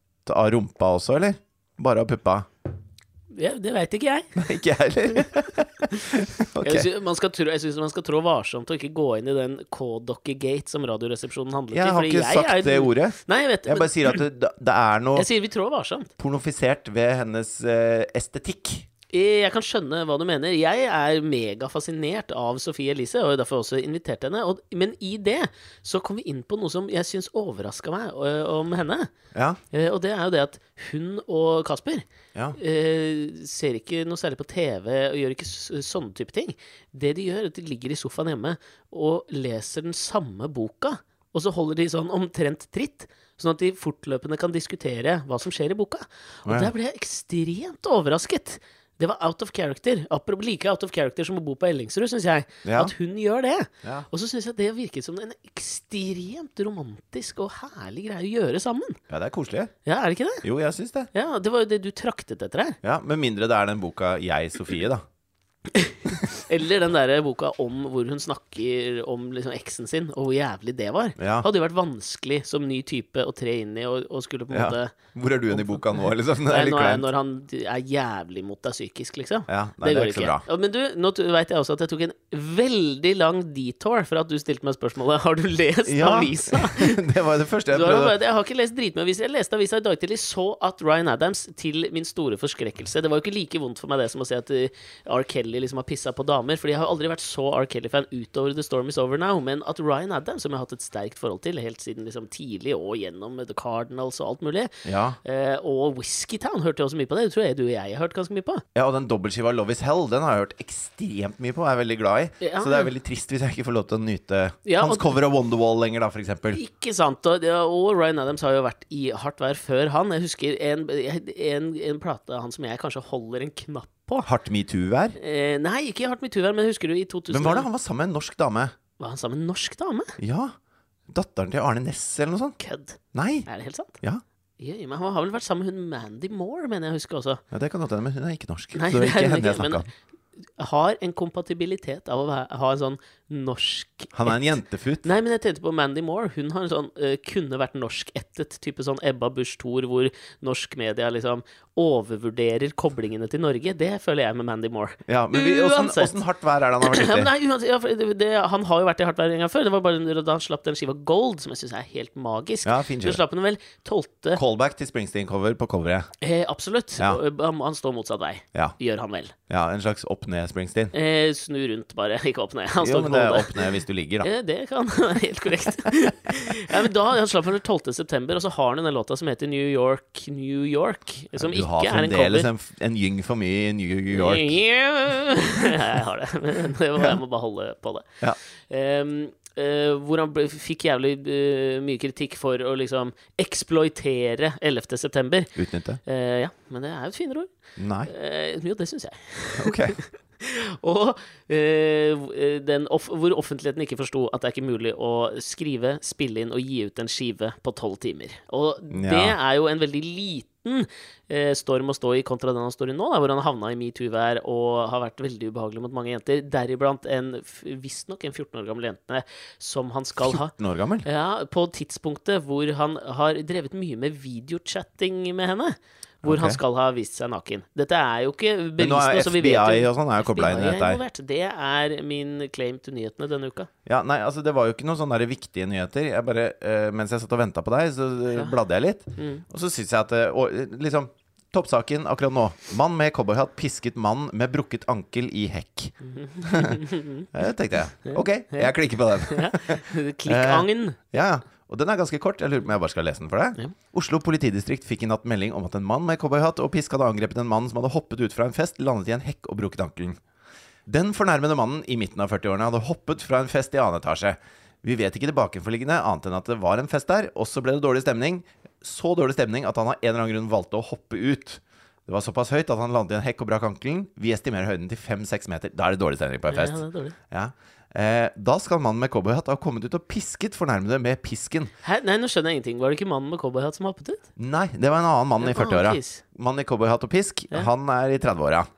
Ta- Av rumpa også, eller? Bare av puppa. Ja, det veit ikke jeg. Ikke jeg heller. Ok. Jeg syns man, skal trå- jeg synes man skal trå varsomt og ikke gå inn i den K-dokke-gate som Radioresepsjonen handlet Jeg i. har fordi ikke sagt er- det ordet. Nei, jeg vet Jeg men bare sier at det, det er noe jeg sier vi trår varsomt. pornofisert ved hennes eh, estetikk. Eh, Jeg kan skjønne hva du mener. Jeg er megafascinert av Sophie Elise, og har derfor også invitert henne. Og, men i det så kom vi inn på noe som jeg syns overraska meg ø, om henne. Ja, Eh, Og det er jo det at hun og Kasper ja. eh, ser ikke noe særlig på TV og gjør ikke s- sånne type ting. Det de gjør, er at de ligger i sofaen hjemme og leser den samme boka. Og så holder de sånn omtrent tritt, sånn at de fortløpende kan diskutere hva som skjer i boka. Og Ja. der ble jeg ekstremt overrasket. Det var out of character. Apropos like out of character som å bo på Ellingsrud, syns jeg. Ja. At hun gjør det. Ja. Og så syns jeg det virket som en ekstremt romantisk og herlig greie å gjøre sammen. ja, det er koselig. Ja, er det ikke det? Jo, jeg syns det. Ja, det var jo det du traktet etter her. Ja, Med mindre det er den boka Jeg, Sofie, da. Eller den der boka om hvor hun snakker om liksom eksen sin, og hvor jævlig det var. Ja. Hadde jo vært vanskelig som ny type å tre inn i og, og skulle på en Ja. måte Hvor er du hen i boka nå, liksom? Det Nei, er litt nå er, kleint. Når han er jævlig mot deg psykisk, liksom. Ja, nei, det er ikke så bra. Ja, Men du, nå veit jeg også at jeg tok en veldig lang detour for at du stilte meg spørsmålet Har du lest Ja. avisa. det var det første jeg Du har jo prøvde. bare, jeg har ikke lest dritmye aviser. Jeg leste avisa i dag tidlig, så at Ryan Adams, til min store forskrekkelse Det var jo ikke like vondt for meg det som å se at eh, R. Kelly liksom har pissa på damer. Fordi jeg har aldri vært så R. Kelly-fan utover The Storm Is Over Now. Men at Ryan Adams, som jeg har hatt et sterkt forhold til helt siden liksom tidlig, og gjennom The Cardinals og alt mulig Ja. eh, Og Whiskytown hørte jeg også mye på det. Det tror jeg du og jeg har hørt ganske mye på. ja, og den dobbeltskiva Love is Hell, den har jeg hørt ekstremt mye på og er veldig glad i. Ja. Så det er veldig trist hvis jeg ikke får lov til å nyte Ja, hans og- cover av Wonderwall lenger, da, for eksempel. Ikke sant. Og, det- og Ryan Adams har jo vært i hardt vær før han. Jeg husker en, en, en plate av han som jeg kanskje holder en knapp på. Hardt metoo-vær. Eh, nei, ikke i hardt mitt uvær, men husker du i 2000 Men var det han var sammen med en norsk dame? Var han sammen med en norsk dame? Ja. Datteren til Arne Næss, eller noe sånt? Kødd. Nei. Er det helt sant? Ja. Jøye, men han har vel vært sammen med hun Mandy Moore, mener jeg å huske også. ja, det kan godt hende, men hun er ikke norsk. Nei, så det det er er hun ikke henne ikke, jeg snakka om. Har en kompatibilitet av å være, ha en sånn norsk Han er en jentefut. Nei, men jeg tenkte på Mandy Moore. Hun har en sånn, eh, kunne vært norskættet type sånn Ebba Busch Thor, hvor norsk media liksom overvurderer koblingene til Norge. Det føler jeg med Mandy Moore. Ja, men vi- åssen Uansett. åssen hardt vær er det han har vært Ja, men ute i? nei, uansett, ja, for det, det, han har jo vært i hardt vær en gang før. Det var bare da han slapp den skiva Gold, som jeg syns er helt magisk. Ja, fin Du skive. slapp den vel 12. Callback til Springsteen-cover på coveret. Eh, absolutt. Ja. Og, eh, Han står motsatt vei. Ja. Gjør han vel. ja, en slags opp-ned-Springsteen. Eh, snu rundt, bare. Ikke opp ned. Han Jo, står men ikke det på er hodet. opp ned hvis du ligger, da. Eh, det kan være helt korrekt. ja, men da, Han slapp den 12. september, og så har han den låta som heter New York, New York. Som Du har ikke er en fremdeles cover. en, en gyng for mye i New York. Ja, jeg har det, men det må, jeg må bare holde på det. Ja. Ehm, eh, hvor han ble, fikk jævlig eh, mye kritikk for å liksom eksploitere 11. september. Utnytte? Eh, ja, men det er jo et finere ord. Nei. Eh, jo, det syns jeg. Ok. Og eh, den off hvor offentligheten ikke forsto at det er ikke mulig å skrive, spille inn og gi ut en skive på tolv timer. Og det Ja. er jo en veldig liten eh, storm å stå i kontra den han står i nå, da, hvor han havna i metoo-vær og har vært veldig ubehagelig mot mange jenter, deriblant en f- visstnok en 14 år gammel jente som han skal ha 14 år gammel? ja, på tidspunktet hvor han har drevet mye med videochatting med henne. Hvor Ok. han skal ha vist seg naken. Dette er jo ikke Men nå er bevisende, så vi vet FBI jo og sånn er jo kobla inn i FBI er dette her. involvert. Det er min claim til nyhetene denne uka. Ja, nei, altså Det var jo ikke noen sånne der viktige nyheter. Jeg bare, eh, Mens jeg satt og venta på deg, så eh, Ja. Mm. bladde jeg litt. Og så syns jeg at eh, og, eh, liksom, Toppsaken akkurat nå. Mann med cowboyhatt pisket mann med brukket ankel i hekk. Det tenkte jeg. Ok, jeg klikker på den. Klikkangen. Ja, ja. Og den er ganske kort. Jeg lurer på om jeg bare skal lese den for deg. Ja. Oslo politidistrikt fikk i natt melding om at en mann med cowboyhatt og pisk hadde angrepet en mann som hadde hoppet ut fra en fest, landet i en hekk og brukket ankelen. Den fornærmede mannen i midten av 40-årene hadde hoppet fra en fest i annen etasje. Vi vet ikke det bakenforliggende, annet enn at det var en fest der. Også ble det dårlig stemning. Så dårlig stemning at han av en eller annen grunn valgte å hoppe ut. Det var såpass høyt at han landet i en hekk og brakk ankelen. Vi estimerer høyden til 5-6 meter. Da er det dårlig stemning på en Ja, fest. det er dårlig. Ja. Eh, da skal mannen med cowboyhatt ha kommet ut og pisket fornærmede med pisken. Hæ? Nei, nå skjønner jeg ingenting. Var det ikke mannen med cowboyhatt som hoppet ut? Nei, det var en annen mann En i annen 40-åra. kis. Mann i cowboyhatt og pisk, Ja. han er i 30-åra.